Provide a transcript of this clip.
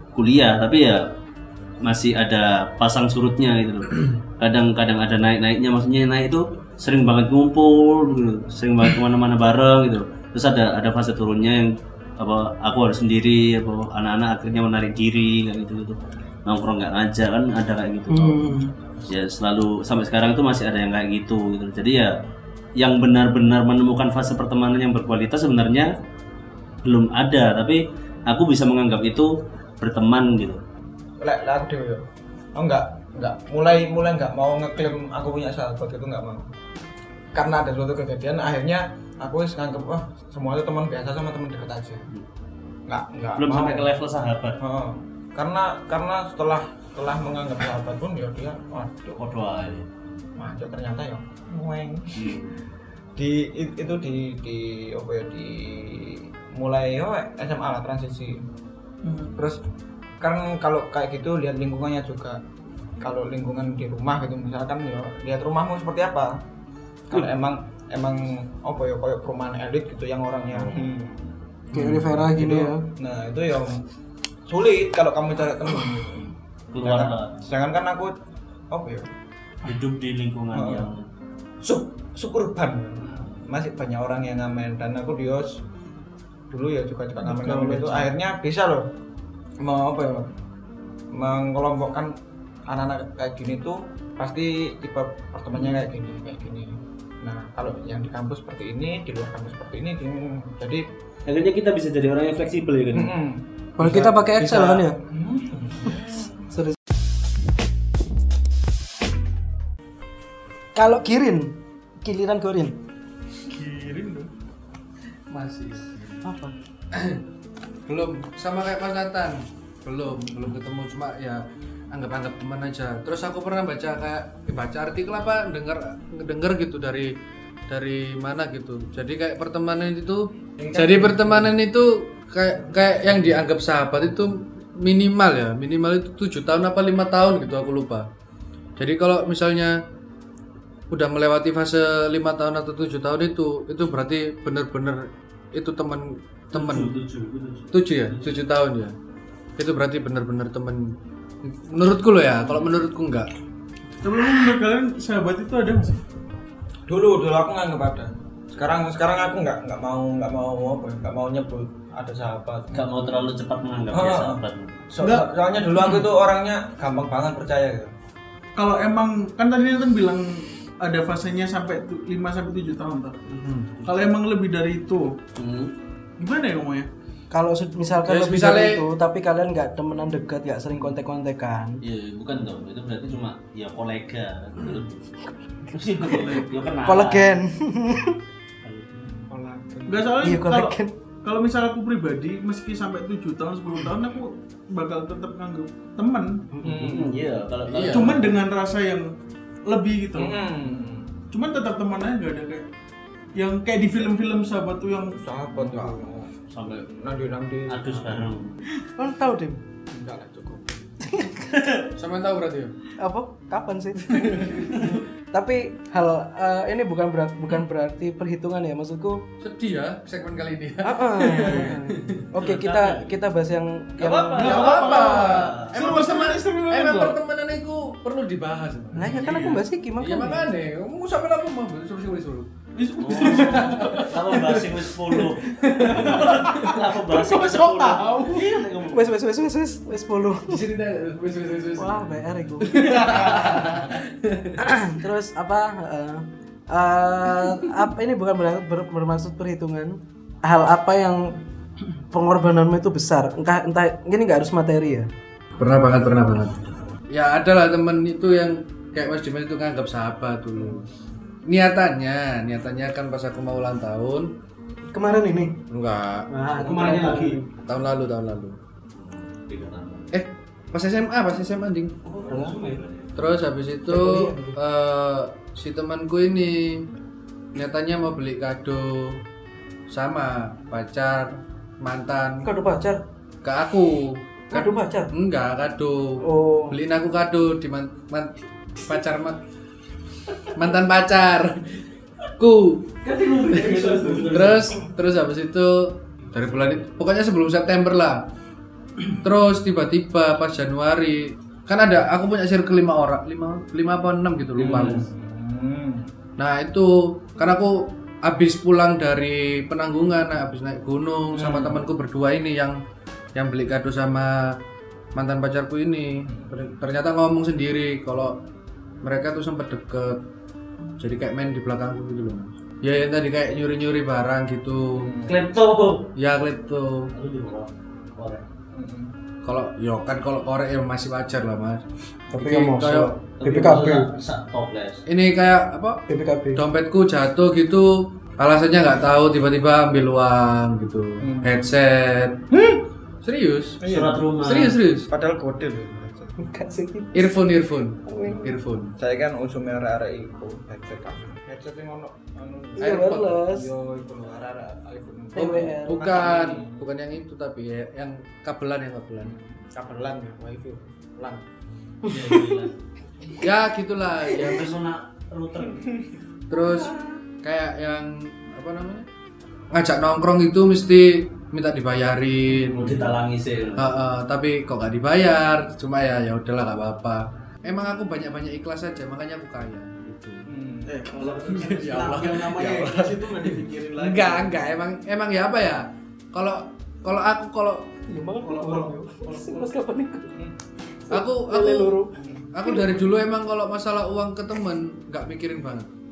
kuliah tapi ya masih ada pasang surutnya gitu loh kadang-kadang ada naik-naiknya maksudnya naik itu sering banget ngumpul gitu. sering banget kemana-mana bareng gitu terus ada ada fase turunnya yang apa aku harus sendiri apa anak-anak akhirnya menarik diri kayak gitu gitu nongkrong nggak ngajak kan ada kayak gitu Hmm. ya selalu sampai sekarang itu masih ada yang kayak gitu gitu jadi ya yang benar-benar menemukan fase pertemanan yang berkualitas sebenarnya belum ada tapi aku bisa menganggap itu berteman gitu lek lek aku dhewe yo. Oh enggak, enggak. Mulai mulai enggak mau ngeklaim aku punya sahabat itu enggak mau. Karena ada suatu kejadian akhirnya aku wis nganggep wah semua itu teman biasa sama teman dekat aja. Enggak, enggak. belum mau. sampai ke level sahabat Heeh. Karena karena setelah setelah menganggap sahabat pun ya dia waduh, kodo aja waduh ternyata ya mueng. Hmm. Di it- itu di di apa ya di mulai oh, SMA lah transisi Hmm. terus kan kalau kayak gitu lihat lingkungannya juga kalau lingkungan di rumah gitu misalkan ya lihat rumahmu seperti apa kalau Iya. emang emang apa ya kayak perumahan elit gitu yang orangnya Kayak Rivera gitu ya. nah itu yang sulit kalau kamu cari teman keluar sedangkan kan aku apa ya hidup di lingkungan Oh. yang sub suburban masih banyak orang yang ngamen dan aku dios dulu ya juga juga ngamen ngamen itu akhirnya bisa loh mau apa ya mengelompokkan anak-anak kayak gini tuh pasti tipe pertemanannya kayak gini kayak gini nah kalau yang di kampus seperti ini di luar kampus seperti ini gini. jadi akhirnya kita bisa jadi orang yang fleksibel ya kan mm, Kalau kita pakai Excel kan ya. Hmm? Serius. Kalau kirin, giliran gorin. kirim dong Masih. Apa? Belum sama kayak Mas Nathan. Belum, belum ketemu cuma ya anggap-anggap teman aja. Terus aku pernah baca kayak eh, baca artikel apa denger denger gitu dari dari mana gitu. Jadi kayak pertemanan itu jadi pertemanan itu kayak kayak yang dianggap sahabat itu minimal ya, minimal itu tujuh tahun apa lima tahun gitu aku lupa. Jadi kalau misalnya udah melewati fase lima tahun atau tujuh tahun itu itu berarti bener-bener itu temen temen tujuh ya tujuh tahun ya itu berarti bener-bener temen menurutku loh ya kalau menurutku enggak tapi emang menurut kalian sahabat itu ada nggak sih dulu dulu aku nganggep ada sekarang sekarang aku nggak nggak mau nggak mau apa ya, nggak mau nyebut ada sahabat nggak mau terlalu cepat menganggap Ah. dia sahabat So- soalnya dulu aku itu orangnya gampang banget percaya gitu kalau emang kan tadi kan bilang ada fasenya sampai 5 sampai 7 tahun tuh. Kalau emang lebih dari itu, gimana ya ngomongnya? Kalau se- misalkan Ya, Terus lebih misalnya- dari itu, tapi kalian nggak temenan dekat, nggak sering kontek-kontekan. Iya, bukan dong. Itu berarti cuma ya kolega. Terus ya kolega. Ya kenal. Kolegen. Enggak soalnya Iya, kalau kolekin. kalau misalnya aku pribadi meski sampai 7 tahun 10 tahun aku bakal tetap nganggep temen Hmm, Iya, kalau kalau Iya. cuman dengan rasa yang lebih gitu Hmm. cuman tetap temen aja nggak ada kayak yang kayak di film-film sahabat tuh yang sahabat nggak mau sampai nanti nanti adus bareng. Kan tahu deh. enggak lah cukup sama tahu berarti ya Apa? Kapan sih? tapi hal eh, ini bukan berat, bukan berarti perhitungan ya maksudku. sedih ya segmen kali ini ah, ah. Oke, kita kita bahas yang yang nggak apa-apa emang pertemanan seru emang pertemanan itu perlu dibahas Nah, ya kan aku bahas iki makanya. ya makanya kamu sampai lama mau suruh suruh suruh Kalau bahas yang 10. Kenapa bahas yang 10? Iya, nek ngomong. Wes wes wes wes wes wes 10. di sini dah wes wes wes wes Wah, PR iku. Terus apa? eh, eh, apa ini bukan ber- ber- bermaksud perhitungan. Hal apa yang pengorbananmu itu besar? Entah entah ini nggak harus materi ya. pernah banget pernah banget ya ada lah temen itu yang kayak Mas Dimas itu nganggap sahabat dulu niatannya niatannya kan pas aku mau ulang tahun Kemarin ini. enggak Nah, tahun lalu tahun lalu Tiga tahun. eh pas SMA pas SMA anjing terus habis itu eh, si temanku ini niatannya mau beli kado sama pacar mantan kado pacar. ke aku Kado pacar. enggak kado Oh, beliin aku kado di man, man- pacar ma- mantan pacar ku terus terus habis itu dari bulan pokoknya sebelum September lah terus tiba-tiba pas Januari kan ada aku punya circle lima orang lima lima apa enam gitu lupa aku. nah itu karena aku habis pulang dari penanggungan nah, habis naik gunung sama temanku berdua ini yang yang beli kado sama mantan pacarku ini Ter- ternyata ngomong sendiri kalau mereka tuh sempat deket jadi kayak main di belakangku gitu loh Mas. ya yang tadi kayak nyuri nyuri barang gitu Klepto. ya klepto Aku juga orang. Orang. kalau yo kan kalau korek ya masih wajar lah mas tapi Ini yang masuk kayak- Tapi BPKB, maksudnya sak toples. ini kayak apa BPKB. dompetku jatuh gitu alasannya nggak tahu tiba-tiba ambil uang gitu headset serius Surat rumah. serius serius padahal kode loh Enggak sih. earphone earphone earphone saya kan usumnya arah-arah iku headset aku headset yang ono anu Iya, wireless. yo iku lho, arah-arah iPhone TWR. bukan bukan yang itu tapi ya, yang kabelan yang kabelan kabelan ya wifi lan Iya, gila. ya gitulah ya Yang pesona router. terus kayak yang apa namanya ngajak nongkrong itu mesti minta dibayarin Mau ditalangi sih. Ah, ah, tapi kok gak dibayar cuma ya ya udahlah gak apa-apa emang aku banyak-banyak ikhlas aja makanya aku kaya gitu. eh kalau yang namanya ikhlas itu nggak dipikirin lagi enggak enggak emang emang ya apa ya kalau kalau aku kalau Ya banget kalau orang yo. Mas kapan iku? Aku Lele aku loro. aku dari dulu emang kalau masalah uang ke temen nggak mikirin banget.